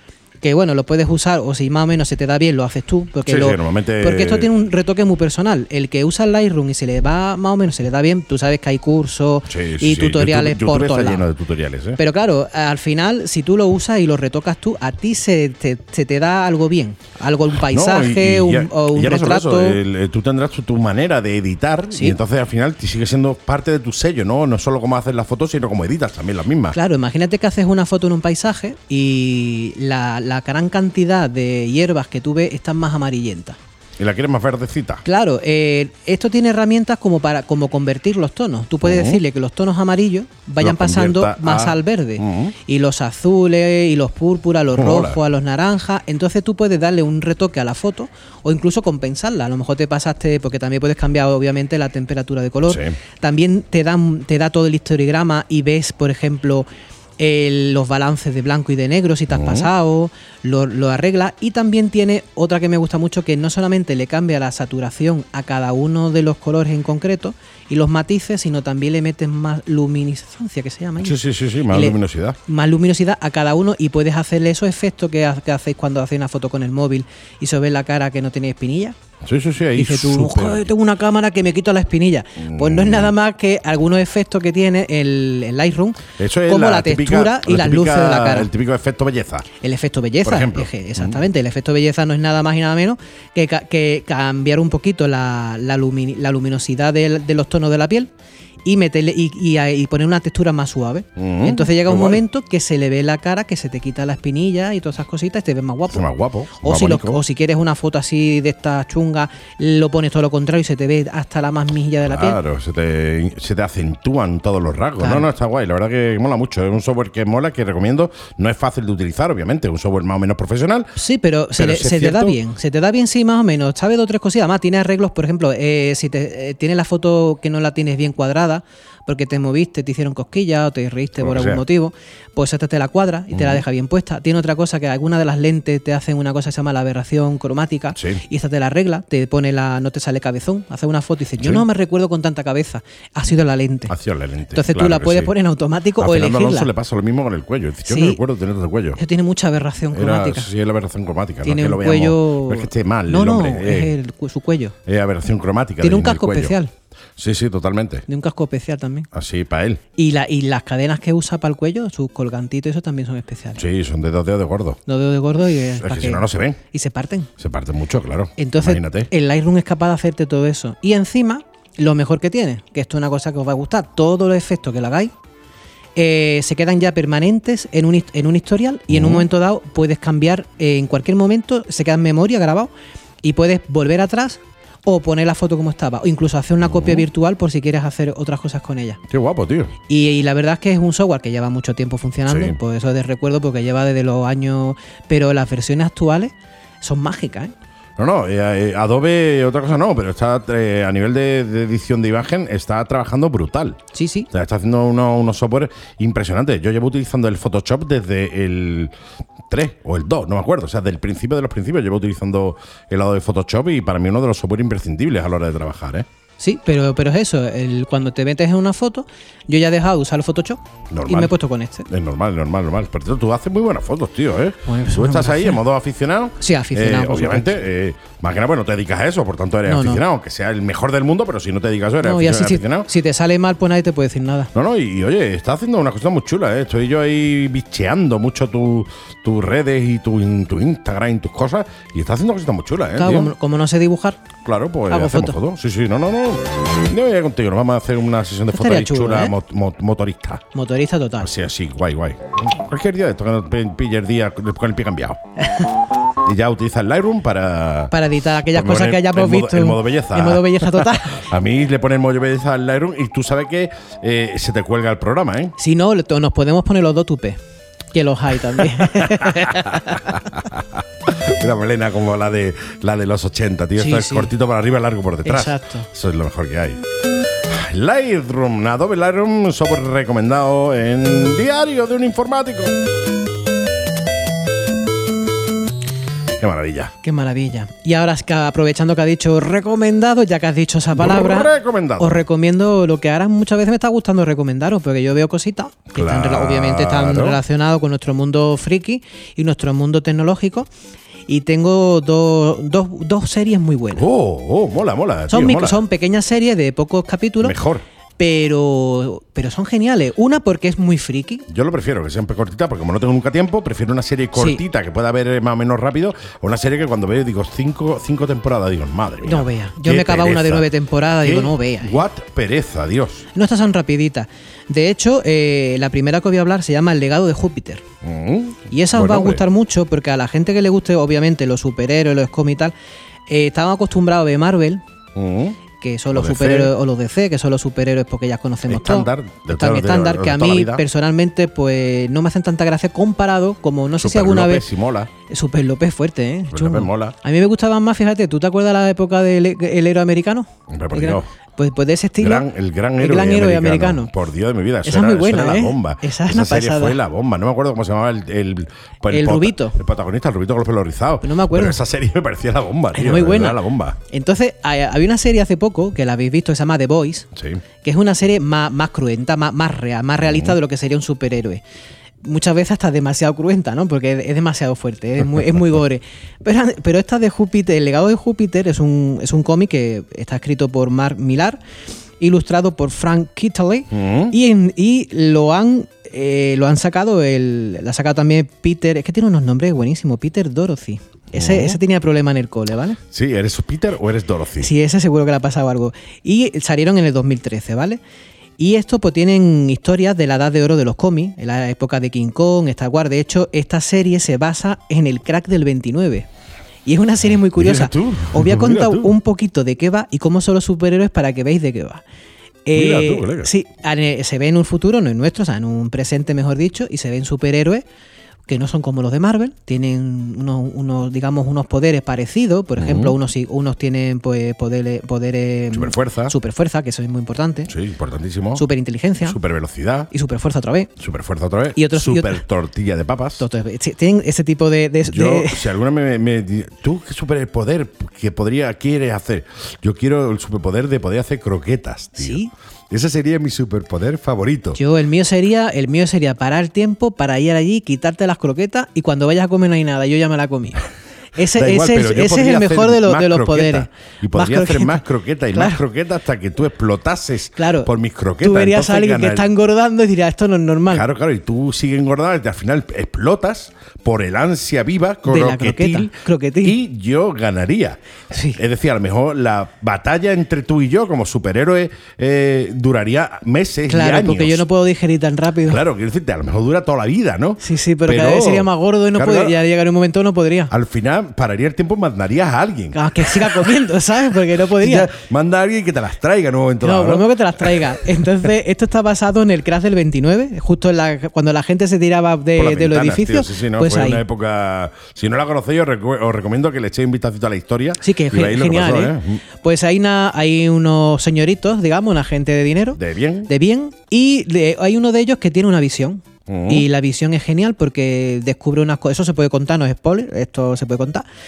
Que bueno, lo puedes usar o si más o menos se te da bien, lo haces tú. Porque, Sí, lo- sí, normalmente- porque esto tiene un retoque muy personal. El que usa el Lightroom y se le va más o menos, se le da bien, tú sabes que hay cursos Sí, y sí, sí. tutoriales YouTube- por YouTube todos está lados. lleno de tutoriales, ¿eh? Pero claro, al final, si tú lo usas y lo retocas tú, a ti se te, se te da algo bien. Algo, un No, y- paisaje, y un, ya- o y un ya no solo retrato. eso, el- eh, tú tendrás tu, tu manera de editar Sí. y entonces al final te sigue siendo parte de tu sello, ¿no? No solo cómo haces las fotos, sino cómo editas también las mismas. Claro, imagínate que haces una foto en un paisaje y la, la gran cantidad de hierbas que tú ves están más amarillentas. Y la quieres más verdecita. Claro, eh, esto tiene herramientas como para como convertir los tonos. Tú puedes Ujú. decirle que los tonos amarillos vayan Mm. Los pasando convierta más a- al verde. Ujú. Y los azules, y los púrpura, los Mola. rojos, a los naranjas. Entonces tú puedes darle un retoque a la foto o incluso compensarla. A lo mejor te pasaste, porque también puedes cambiar obviamente la temperatura de color. Sí. También te, dan, te da todo el historiograma y ves, por ejemplo, el- los balances de blanco y de negro, si te has pasado, lo, lo arregla. Y también tiene otra que me gusta mucho, que no solamente le cambia la saturación a cada uno de los colores en concreto y los matices, sino también le metes más luminiscencia, que se llama. ahí. Sí, sí, sí, sí, más Y le- luminosidad. Más luminosidad a cada uno y puedes hacerle esos efectos que, ha- que hacéis cuando hacéis una foto con el móvil y se os ve la cara que no tiene espinilla. Sí, sí, sí, ahí Dice tú, súper- Mm. "Joder, tengo una cámara que me quita la espinilla. Pues no es nada más que algunos efectos que tiene el, el Lightroom, Eso es como la, típica- textura y la las típica- luces de la cara. El típico efecto belleza. El efecto belleza. Por ejemplo. Mm. eje- Exactamente, el efecto belleza no es nada más y nada menos que, ca- que cambiar un poquito la, la lumi- la luminosidad del- de los tonos de la piel y, meterle, y, y a- y poner una textura más suave. Mm, Entonces llega qué un guay. momento que se le ve la cara, que se te quita la espinilla y todas esas cositas y te ves más guapo. Se ve más guapo, O más si, lo- bonito. o si quieres una foto así de estas chungas, lo pones todo lo contrario y se te ve hasta la más milla de la piel. Claro, se te, se te acentúan todos los rasgos. No, Claro. no, está guay. La verdad que mola mucho. Es un software que mola, que recomiendo. No es fácil de utilizar, obviamente. Es un software más o menos profesional. Sí, pero, se, Pero le- si es se te da cierto- bien. Se te da bien, sí, más o menos. Sabes dos o tres cosillas. Además, tiene arreglos, por ejemplo, eh, si te, eh, tienes la foto que no la tienes bien cuadrada, porque te moviste, te hicieron cosquillas o te reíste Como por que algún sea. motivo, pues esta te la cuadra y te la deja bien puesta. Tiene otra cosa que alguna de las lentes te hacen una cosa que se llama la aberración cromática Sí. y esta te la arregla, te pone la, no te sale cabezón, hace una foto y dices, yo Sí. no me recuerdo con tanta cabeza, ha sido la lente. Hacia la lente. Entonces tú claro la que puedes sí. poner en automático A o Fernando elegirla. Alonso le pasa lo mismo con el cuello. Dice, Yo Sí. no recuerdo tener el cuello. Tiene mucha aberración Era, cromática. sí, es la aberración cromática. Tiene no es que un lo veamos- cuello. No es que esté mal. No, el no, hombre, eh. es el cu- su cuello. Es aberración cromática. Tiene del- un del casco cuello. especial. Sí, sí, totalmente. De un casco especial también. Así para él. Y, la, y las cadenas que usa para el cuello, sus colgantitos, eso también son especiales. Sí, son de dos dedos de gordo. Dos dedos de gordo y. Es que si no, no se ven. Y se parten. Se parte mucho, claro. Entonces, eh, Imagínate. el Lightroom es capaz de hacerte todo eso. Y encima, lo mejor que tiene, que esto es una cosa que os va a gustar, todos los efectos que le hagáis eh, se quedan ya permanentes en un, hist- en un historial y en Mm. un momento dado puedes cambiar eh, en cualquier momento, se queda en memoria grabado y puedes volver atrás o poner la foto como estaba, o incluso hacer una Mm. copia virtual por si quieres hacer otras cosas con ella. Qué guapo, tío. Y, y la verdad es que es un software que lleva mucho tiempo funcionando, Sí. pues eso de recuerdo porque lleva desde los años, pero las versiones actuales son mágicas, ¿eh? No, no, eh, eh, Adobe, otra cosa no, pero está eh, a nivel de, de edición de imagen, está trabajando brutal. Sí, sí. O sea, está haciendo uno- unos software impresionantes. Yo llevo utilizando el Photoshop desde el 3 o el 2, no me acuerdo. O sea, del principio de los principios llevo utilizando el lado de Photoshop y para mí uno de los software imprescindibles a la hora de trabajar, ¿eh? Sí, pero, pero es eso, el, cuando te metes en una foto, yo ya he dejado de usar el Photoshop y Normal. me he puesto con este. Es normal, es normal, normal. Pero tú- tú haces muy buenas fotos, tío, ¿eh? Bueno, pues tú una estás ahí en gracia. modo aficionado. Sí, aficionado, Eh, por obviamente, eh, más que nada, pues no te dedicas a eso, por tanto eres No, no. aficionado. Aunque sea el mejor del mundo, pero si no te dedicas a eso, eres No, y aficionado. así si, aficionado. si te sale mal, pues nadie te puede decir nada. No, no, y, y oye, está haciendo una cosa muy chula, ¿eh? Estoy yo ahí bicheando mucho tu- tus redes y tu, in- tu Instagram y tus cosas, y está haciendo cositas muy chulas, ¿eh? Claro, tío? como, como no sé dibujar, Claro, pues hago hacemos foto. fotos. Sí, sí, no, no, no. No voy a contigo, nos vamos a hacer una sesión de fotos Estaría ahí chulo, chula ¿eh? mot- mot- motorista. motorista total. Así, así, guay, guay. Cualquier día de esto, que no pe- pille el día con el pie cambiado. y ya utiliza el Lightroom para. Para editar aquellas Porque cosas pone que hayamos el Pues modo- visto. el modo belleza. El modo belleza total. A mí le pone el modo belleza al Lightroom y tú sabes que eh, se te cuelga el programa, ¿eh? si no, lo- nos podemos poner los dos tupes. Que los hay también. Una melena como la de la de los 80, tío. Sí, Esto es sí. cortito para arriba, largo por detrás. Exacto. Eso es lo mejor que hay. Lightroom, Adobe Lightroom, software recomendado en Diario de un Informático. Qué maravilla. Qué maravilla. Y ahora, es que aprovechando que ha dicho recomendado, ya que has dicho esa palabra, Recomendado. os recomiendo lo que ahora muchas veces me está gustando recomendaros, porque yo veo cositas que están rela- Claro. obviamente están relacionadas con nuestro mundo friki y nuestro mundo tecnológico. Y tengo dos, dos, dos series muy buenas. Oh, oh, mola, mola. son, tío, micro- mola. son pequeñas series de pocos capítulos, Mejor. pero pero son geniales. Una porque es muy friki, Yo lo prefiero, que siempre cortita, porque como no tengo nunca tiempo, prefiero una serie cortita que pueda ver eh, más o menos rápido, o una serie que cuando veo digo cinco, cinco temporadas, digo, madre mía. No vea. Yo qué me acaba una de pereza. nueve temporadas, digo, Qué no vea, eh. What pereza, Dios. no estas son rapiditas. De hecho, eh, la primera que voy a hablar se llama El legado de Júpiter. Mm. Y esa os Bueno, va a hombre. gustar mucho porque a la gente que le guste, obviamente, los superhéroes, los cómics y tal, eh, estaban acostumbrados a ver Marvel, Mm. que son O los DC. superhéroes, o los DC, que son los superhéroes porque ya conocemos todos. Estándar, de Están toda- de- estándar, de que a toda la mí vida. personalmente, pues no me hacen tanta gracia comparado como no sé si Super alguna López vez. y mola. Super López fuerte, ¿eh? Super Chungo. López mola. A mí me gustaban más, fíjate, ¿tú te acuerdas la época del e, el héroe americano? Hombre, por El gran- Dios. pues, pues de ese estilo. Gran- el gran héroe, americano. Por Dios de mi vida. eso Esa es era- muy buena, eso era ¿eh? la bomba. Esa es una serie pasada. fue la bomba. No me acuerdo cómo se llamaba el. El, El prota- Rubito. Pues El protagonista, el Rubito con los pelos rizados. No me acuerdo. Pero esa serie me parecía la bomba, tío. Era muy de verdad, buena. la bomba. Entonces, hay- había una serie hace poco, que la habéis visto, que se llama The Boys, Sí. que es una serie más, más cruenta, más, más real, más realista de lo que sería un superhéroe. Muchas veces hasta demasiado cruenta, ¿no? Porque es, es demasiado fuerte, es muy, es muy gore. Pero, pero esta de Júpiter, El legado de Júpiter, es un, es un cómic que está escrito por Mark Millar, ilustrado por Frank Kittley, Mm. y, en- y lo han eh, lo han sacado, el, la ha sacado también Peter, es que tiene unos nombres buenísimos, Peter Dorothy. Ese, ese tenía problema en el cole, ¿vale? Sí, ¿eres Peter o eres Dorothy? Sí, ese seguro que le ha pasado algo. Y salieron en el 2013, ¿vale? Y esto pues tienen historias de la edad de oro de los cómics, en la época de King Kong, Star Wars. De hecho, esta serie se basa en el crack del 29. Y es una serie muy curiosa. Mira tú, Os voy a mira contar tú. un poquito de qué va y cómo son los superhéroes para que veáis de qué va. Eh, Mira tú, colega. sí, en el- se ve en un futuro, no en nuestro, o sea, en un presente, mejor dicho, y se ven superhéroes que no son como los de Marvel, tienen unos, unos, digamos, unos poderes parecidos, por ejemplo, unos, sí- unos tienen pues, poderes, poderes... mm, Superfuerza. Superfuerza, que eso es muy importante. Sí, importantísimo. Superinteligencia. Super velocidad. y superfuerza otra vez. Super fuerza otra vez. Y otros- y super otro- tortilla de papas. Entonces, eh, sí, tienen ese tipo de... de- Yo, de- si alguna me, me- me- ¿Tú qué superpoder que podría, quieres hacer? Yo quiero el superpoder de poder hacer croquetas, tío. Sí. Ese sería mi superpoder favorito. Yo, el mío sería, el mío sería parar el tiempo para ir allí, quitarte las croquetas y cuando vayas a comer no hay nada, yo ya me la comí. Ese- da igual, ese pero es- yo ese es podría el hacer mejor de los- más de los croquetas, poderes. Y Más podría hacer croquetas. más croquetas y más Claro. croquetas hasta que tú explotases Claro. por mis croquetas. Tú verías a Entonces, alguien que ganar- está engordando y dirás, esto no es normal. Claro, claro, y tú sigues engordando y al final explotas por el ansia viva De la croquetil, croqueta, croquetil. y yo ganaría. Sí. Es decir, a lo mejor la batalla entre tú y yo como superhéroe eh, duraría meses y Claro, años. porque yo no puedo digerir tan rápido. Claro, quiero decirte, a lo mejor dura toda la vida, ¿no? Sí, sí, pero, cada vez sería más gordo y no Claro, podría. claro. Ya llegaría un momento que no podría. Al final pararía el tiempo y mandarías a alguien. Ah, que siga comiendo, ¿sabes? Porque no podría. Ya, manda a alguien que te las traiga en un momento No, dado, por lo menos que te las traiga. Entonces, esto está basado en el crash del 29, justo en la, cuando la gente se tiraba de, Por las Eh, de los ventanas, edificios. tío, sí, sí, no, pues fue ahí. una época. Si no la conocéis, os, recu- os recomiendo que le echéis un vistacito a la historia. Sí, que y es veáis lo que genial, pasó, ¿eh? Pues hay, una, hay unos señoritos, digamos, una gente de dinero. De bien. de bien y de- hay uno de ellos que tiene una visión. Ujú. Y la visión es genial porque descubre unas cosas. Eso se puede contar, no es spoiler, esto se puede contar.